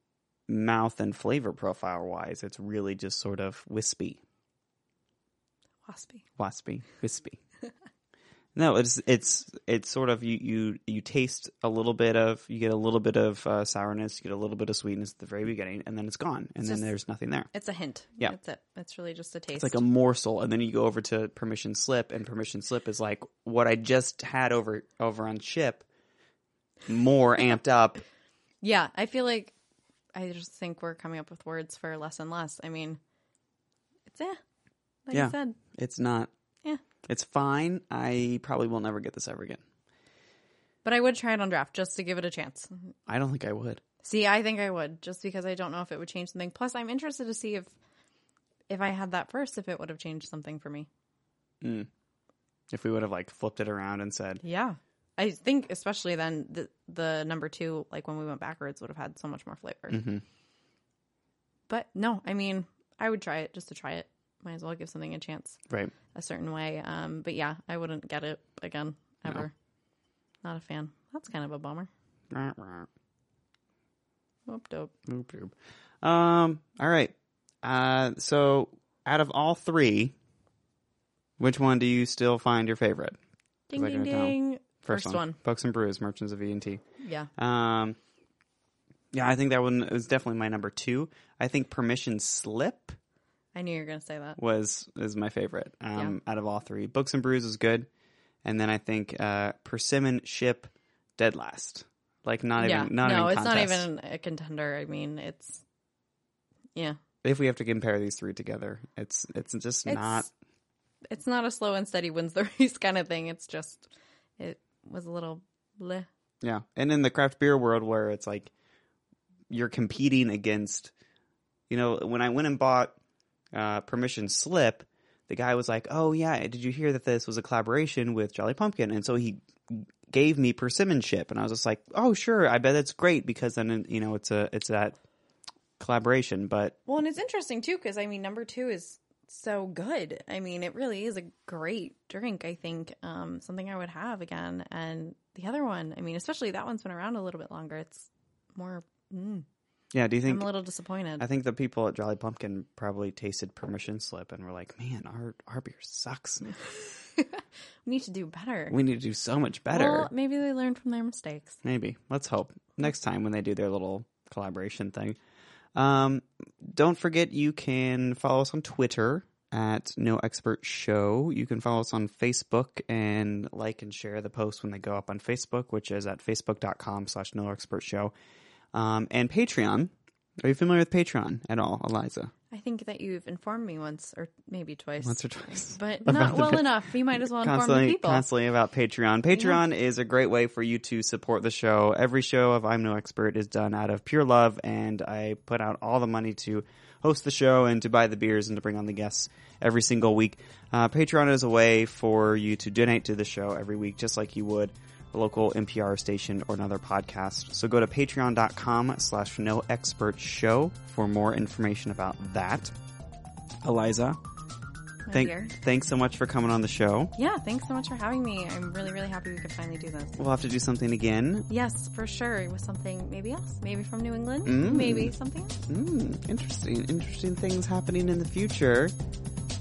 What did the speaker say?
mouth and flavor profile wise, it's really just sort of wispy. Waspy. waspy, wispy. no, it's it's it's sort of you you you taste a little bit of you get a little bit of uh, sourness, you get a little bit of sweetness at the very beginning, and then it's gone, and then just- there's nothing there. It's a hint. Yeah. that's it. It's really just a taste. It's like a morsel, and then you go over to permission slip, and permission slip is like what I just had over over on ship, more amped up. Yeah, I feel like I just think we're coming up with words for less and less. I mean, it's eh, like Yeah. I said, It's not. Yeah. It's fine. I probably will never get this ever again. but I would try it on draft just to give it a chance. I don't think I would. See, I think I would just because I don't know if it would change something. Plus, I'm interested to see if if I had that first, if it would have changed something for me. If we would have like flipped it around and said, Yeah, I think especially then the the number two, like when we went backwards, would have had so much more flavor. But no, I mean, I would try it just to try it. Might as well give something a chance. right, a certain way. Um, but yeah, I wouldn't get it again ever. Not a fan. That's kind of a bummer. Rah, rah. Whoop dope. Oop, oop. Um. All right. Uh. So, out of all three, which one do you still find your favorite? Ding I ding gotta tell. ding. First, one. Bucks and Brews, Merchants of E and T. Yeah. Um. Yeah, I think that one was definitely my number two. I think Permission Slip I knew you were gonna say that. was is my favorite. Um, out of all three, Books and Brews is good, and then I think uh, Persimmon Ship, dead last. Like not yeah. even not no, even it's not contest. even a contender. I mean, it's yeah. If we have to compare these three together, it's it's just It's not It's not a slow and steady wins the race kind of thing. It's just it was a little bleh. Yeah. And in the craft beer world where it's like you're competing against you know, when I went and bought uh, permission slip, the guy was like, "Oh yeah, did you hear that this was a collaboration with Jolly Pumpkin?" And so he gave me persimmon chip, and I was just like, "Oh sure, I bet it's great because then you know it's a it's that collaboration." But Well, and it's interesting too because I mean, number two is so good. I mean, it really is a great drink. I think um, something I would have again. And the other one, I mean, especially that one's been around a little bit longer. It's more. Mm, yeah, do you I'm think a little disappointed. I think the people at Jolly Pumpkin probably tasted permission slip and were like, "Man, our our beer sucks. now. we need to do better. We need to do so much better." Well, maybe they learned from their mistakes. Maybe. Let's hope. Next time when they do their little collaboration thing. Um, don't forget you can follow us on Twitter at No Expert Show. You can follow us on Facebook and like and share the posts when they go up on Facebook, which is at facebook.com slash No Expert Show. Um, and Patreon. Are you familiar with Patreon at all, Eliza? I think that you've informed me once or maybe twice, Once or twice. but About not the well pa- enough. You might as well inform the constantly people. constantly about Patreon. Patreon is a great way for you to support the show. Every show of I'm No Expert is done out of pure love, and I put out all the money to host the show and to buy the beers and to bring on the guests every single week. Uh, Patreon is a way for you to donate to the show every week, just like you would a local NPR station or another podcast. So go to patreon.com slash no expert show for more information about that. Eliza, my thank, Oh, dear. thanks so much for coming on the show. Yeah, thanks so much for having me. I'm really, really happy we could finally do this. We'll have to do something again. Yes, for sure. It was something maybe else, maybe from New England, Mm. maybe something else. Hmm, interesting. Interesting things happening in the future.